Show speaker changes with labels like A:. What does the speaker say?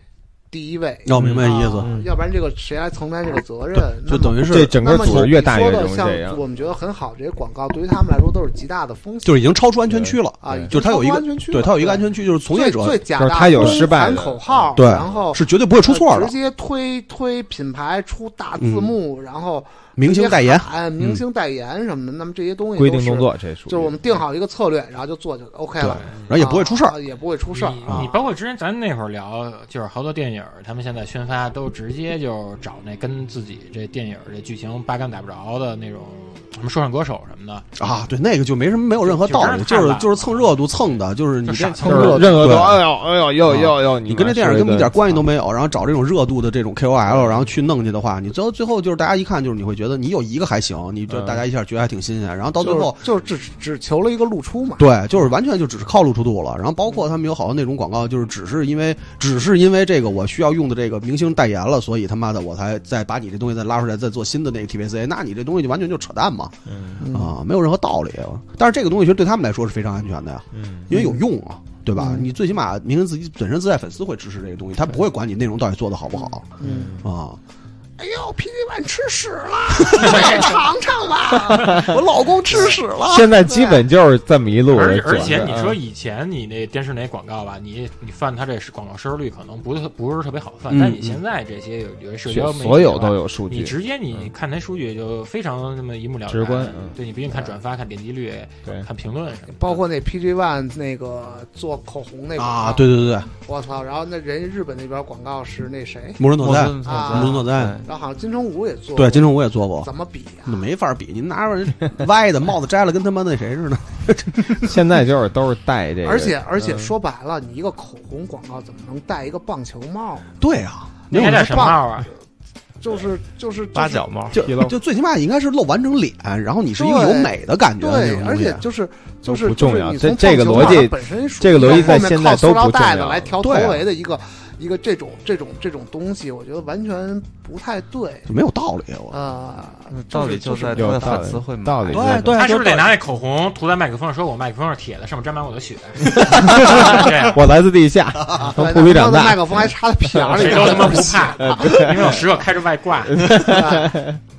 A: 第一位。
B: 要明白哦意思
A: 啊，
C: 嗯
A: 要不然这个谁来承担这个责任？
B: 就等
A: 于
B: 于
C: 这
B: 是
C: 整个组织越大越容易
A: 像
C: 这样。
A: 我们觉得很好，这些广告对于他们来说都是极大的风险
B: 就是已经超出安全区了
A: 啊，已经
B: 就是它有一
A: 超
B: 个
A: 出安全区了，
B: 对，它有一个安全区，就是从业者
A: 最最假
C: 就是
A: 大
C: 他有
A: 空
C: 失败
A: 喊
C: 的
A: 口号，
B: 对
A: 然后呃
B: 是绝对不会出错
A: 直
B: 的。
A: 接推推品牌出大字幕，然后
B: 明星代言嗯
A: 直接喊，明星代言什么的，那么这些东西
C: 规定
A: 都是
C: 动，作，这属于
A: 就是我们定好一个策略，然后就做就 OK 了，
B: 然后也不会出事儿
A: 啊，也不会出事儿
D: 你
A: 啊
D: 你。包括之前咱那会儿聊，就是好多电影儿，他们现在宣发都直接就找那跟自己这电影儿这剧情八竿打不着的那种什么说唱歌手什么的，
B: 啊。对，那个就没什么，没有任何
D: 就
B: 道理，
D: 就
B: 就是是
D: 看吧
B: 就是蹭热度蹭的，就是你
D: 就
B: 这
D: 傻蹭
C: 就是
D: 热度。
C: 任何都
B: 对
C: 哎呦哎呦呦呦呦，
B: 你跟这电影根本一点关系都
C: 没
B: 没有，然后找这种热度的这种 KOL，然后去弄去的话，你最后最后就是大家一看就是你会觉得你有一个还行，你就
C: 嗯
B: 大家一下觉得还挺新鲜，然后到最
A: 就是
B: 后。
A: 就是只只求了一个露出嘛，
B: 对，就是完全就只是靠露出度了，然后包括他们有好多那种广告，就是只是因为只是因为这个我需要用的这个明星代言了，所以他妈的我才再把你这东西再拉出来，再做新的那个 TVC，那你这东西就完全就扯淡嘛，
C: 嗯
A: 嗯
B: 啊，没有任何道理。但是这个东西其实对他们来说是非常安全的呀，
C: 嗯
B: 因为有用啊，对吧？
A: 嗯
B: 你最起码明星自己本身自带粉丝会支持这个东西，他不会管你内容到底做的好不好
A: 嗯，
B: 啊。
A: 哎呦，PV One 吃屎了，来尝尝吧， 我老公吃屎了，
C: 现在基本就是这么一路的
D: 而
C: 嗯转
D: 而且
C: 变
D: 你说以前你那电视那广告吧，你你算它这是广告收视率可能不是不是特别好算，
B: 嗯
D: 但你现在这些有有些社交
C: 啊
D: 媒体
C: 所有都
D: 有，
C: 有数
D: 你
C: 据，
D: 直接你看它数据就非常那么一目了然，
C: 直观嗯
D: 对你不用看转发、看点击率、
C: 对
D: 看评论什么的，
A: 包括那 PG One 那个做口红那个
B: 啊，对对对对，
A: 我操！然后那人日本那边广告是那谁，
B: 摩人总在，
E: 摩
A: 啊
B: 摩人总在，
A: 然后好像金城武也做过
B: 对，金城武也做
C: 哦
B: 过。
A: 怎么比啊
B: 那？没法比，您拿着歪的帽子摘了，跟他妈那谁似的。
C: 现在就是都是带这个，
A: 而且而且
C: 嗯
A: 说白了，你一个口红广告怎么能戴一个棒球帽呢？
B: 对啊，
D: 那还
B: 有
D: 戴什么帽啊？
A: 就是就是
E: 八角帽，
B: 就
C: 皮了
B: 就最起码应该是露完整脸，然后你是一个有
A: 对
B: 美的感觉的那
A: 对，
B: 种
A: 而
B: 东西啊
A: 且。就是就是
C: 啊不重要
A: 就是你从
C: 这这个
A: 棒球
C: 逻辑
A: 场本身属于
C: 这个逻辑
A: 到后面
C: 在现在
A: 靠塑
C: 都不
A: 料
C: 重
A: 袋子
C: 要
A: 来调头
B: 对啊
A: 围的一个一个这种这种这种东西，我觉得完全不太对
B: 就没有道理，我
A: 啊。
C: 嗯
E: 道理就在
C: 有道
E: 它的反
C: 理
E: 词汇码。
C: 道理
B: 对
D: 他
B: 对，
D: 是
B: 就
D: 不
B: 是
D: 是得拿那口红涂在麦克风上，说我麦克风是铁的，上面沾满我的 血？这样
C: 我来自地下，从
A: 啊对
C: 不比
A: 然
C: 长
A: 后那麦
C: 大。
A: 克风还插在屁眼儿里，
D: 谁都他妈不 怕，因为有时刻开着外挂。